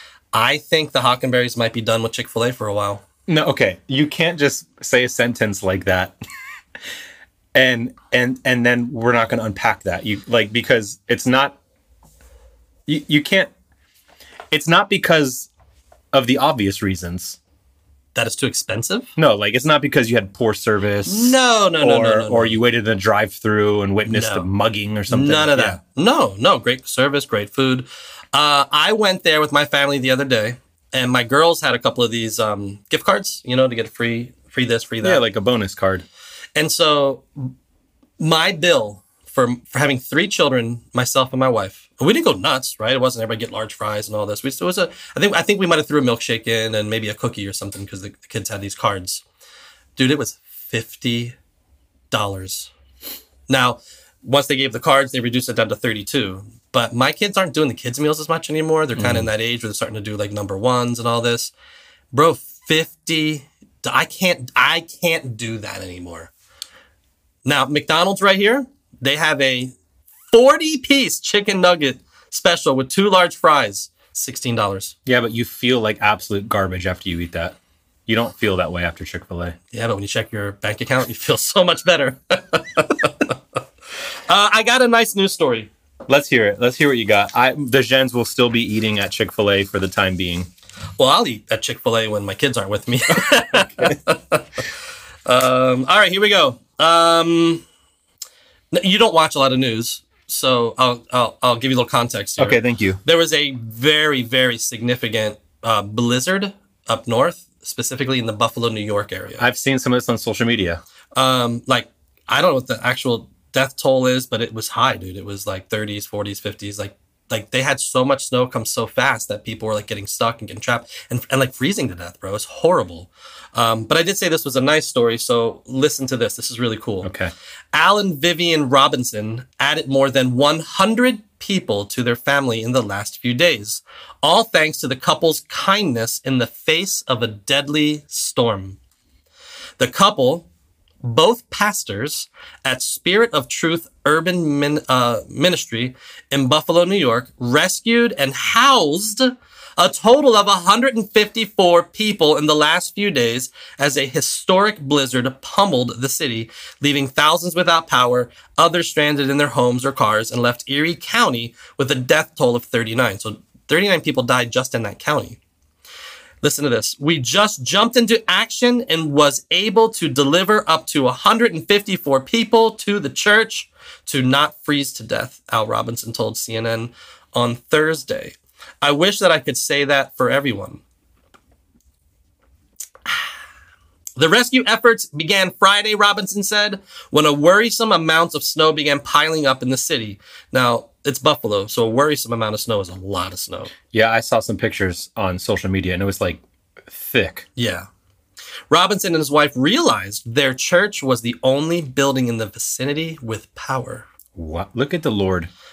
I think the Hockenberries might be done with Chick Fil A for a while. No, okay. You can't just say a sentence like that. and and and then we're not going to unpack that. You like because it's not you, you can't it's not because of the obvious reasons. That is too expensive. No, like it's not because you had poor service. No, no, Or, no, no, no, no. or you waited in a drive through and witnessed No. a mugging or something. None of Yeah. that. No, no. Great service, great food. Uh, I went there with my family the other day, and my girls had a couple of these um, gift cards, you know, to get free, free this, free that. Yeah, like a bonus card. And so my bill for for having three children, myself and my wife, we didn't go nuts, right? It wasn't everybody get large fries and all this. We, it was a I think I think we might have threw a milkshake in and maybe a cookie or something because the, the kids had these cards. Dude, it was fifty dollars. Now, once they gave the cards, they reduced it down to thirty-two. But my kids aren't doing the kids' meals as much anymore. They're kind of in that age where they're starting to do like number ones and all this. Bro, fifty. I can't. I can't do that anymore. Now, McDonald's right here, they have a 40 piece chicken nugget special with two large fries, $16. Yeah, but you feel like absolute garbage after you eat that. You don't feel that way after Chick fil A. Yeah, but when you check your bank account, you feel so much better. uh, I got a nice news story. Let's hear it. Let's hear what you got. I the gens will still be eating at Chick Fil A for the time being. Well, I'll eat at Chick fil A when my kids aren't with me. um, all right, here we go. Um, n- you don't watch a lot of news, so I'll, I'll, I'll give you a little context here. Okay, thank you. there was a very very significant uh, blizzard up north specifically in the buffalo new york area I've seen some of this on social media. um like i don't know what the actual death toll is but it was high dude it was like 30s 40s 50s like like they had so much snow come so fast that people were like getting stuck and getting trapped and, and like freezing to death bro it's horrible um, but i did say this was a nice story so listen to this this is really cool Okay. Alan Vivian Robinson added more than 100 people to their family in the last few days, all thanks to the couple's kindness in the face of a deadly storm. The couple, both pastors at Spirit of Truth Urban Min- uh, Ministry in Buffalo, New York, rescued and housed a total of 154 people in the last few days as a historic blizzard pummeled the city, leaving thousands without power, others stranded in their homes or cars, and left Erie County with a death toll of 39. So 39 people died just in that county. Listen to this. We just jumped into action and was able to deliver up to 154 people to the church to not freeze to death, Al Robinson told CNN on Thursday. I wish that I could say that for everyone. The rescue efforts began Friday, Robinson said, when a worrisome amount of snow began piling up in the city. Now, it's Buffalo, so a worrisome amount of snow is a lot of snow. Yeah, I saw some pictures on social media and it was like thick. Yeah. Robinson and his wife realized their church was the only building in the vicinity with power. What? Look at the Lord.